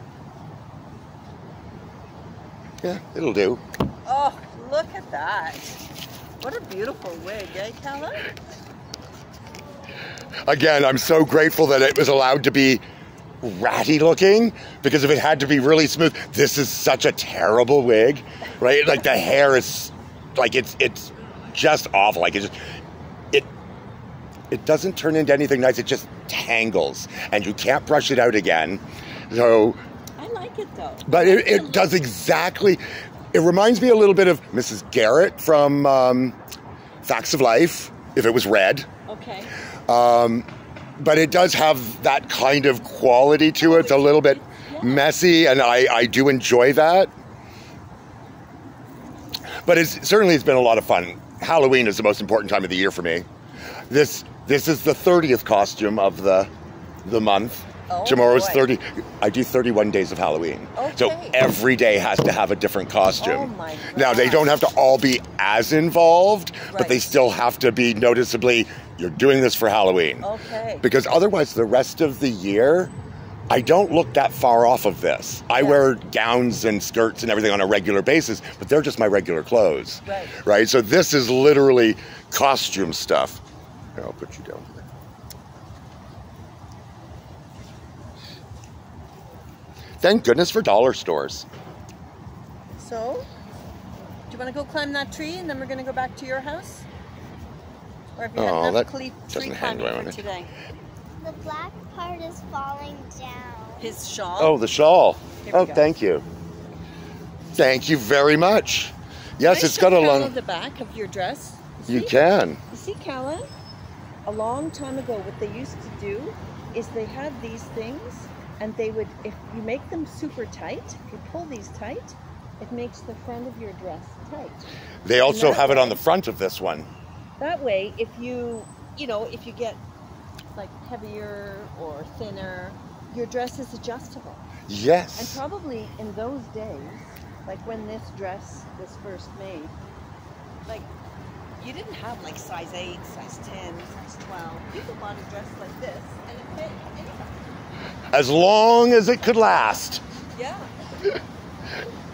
Yeah, it'll do. Oh, look at that. What a beautiful wig, eh, Kella? Again, I'm so grateful that it was allowed to be ratty looking because if it had to be really smooth, this is such a terrible wig, right? Like the hair is like it's it's just awful. Like it just it it doesn't turn into anything nice. It just tangles and you can't brush it out again. So I like it though. but it, it does exactly. It reminds me a little bit of Mrs. Garrett from um, Facts of Life. If it was red, Okay. but it does have that kind of quality to it. It's a little bit messy, and I, I do enjoy that. But it's certainly it's been a lot of fun. Halloween is the most important time of the year for me. This this is the thirtieth costume of the the month. Oh, Tomorrow's boy. thirty. I do thirty-one days of Halloween, Okay. so every day has to have a different costume. Oh, my now they don't have to all be as involved, but they still have to be noticeably. You're doing this for Halloween Okay. because otherwise the rest of the year I don't look that far off of this. I Yeah. wear gowns and skirts and everything on a regular basis, but they're just my regular clothes. Right. Right? So this is literally costume stuff. Here, I'll put you down here. Thank goodness for dollar stores. So, do you want to go climb that tree and then we're going to go back to your house? Or have you Oh, had that enough cle- tree doesn't hang climbing for today? The black part is falling down. His shawl? Oh, the shawl. Here we Oh, go. thank you. Thank you very much. Yes, I it's got a long. the back of your dress. You See? can. You see, Calla? A long time ago, what they used to do is they had these things, and they would, if you make them super tight, if you pull these tight, it makes the front of your dress tight. They also have it on the front of this one. That way, if you, you know, if you get like heavier or thinner, your dress is adjustable. Yes. And probably in those days, like when this dress was first made, like you didn't have like size 8, size 10, size 12. People bought a dress like this and it fit anybody. As long as it could last. Yeah.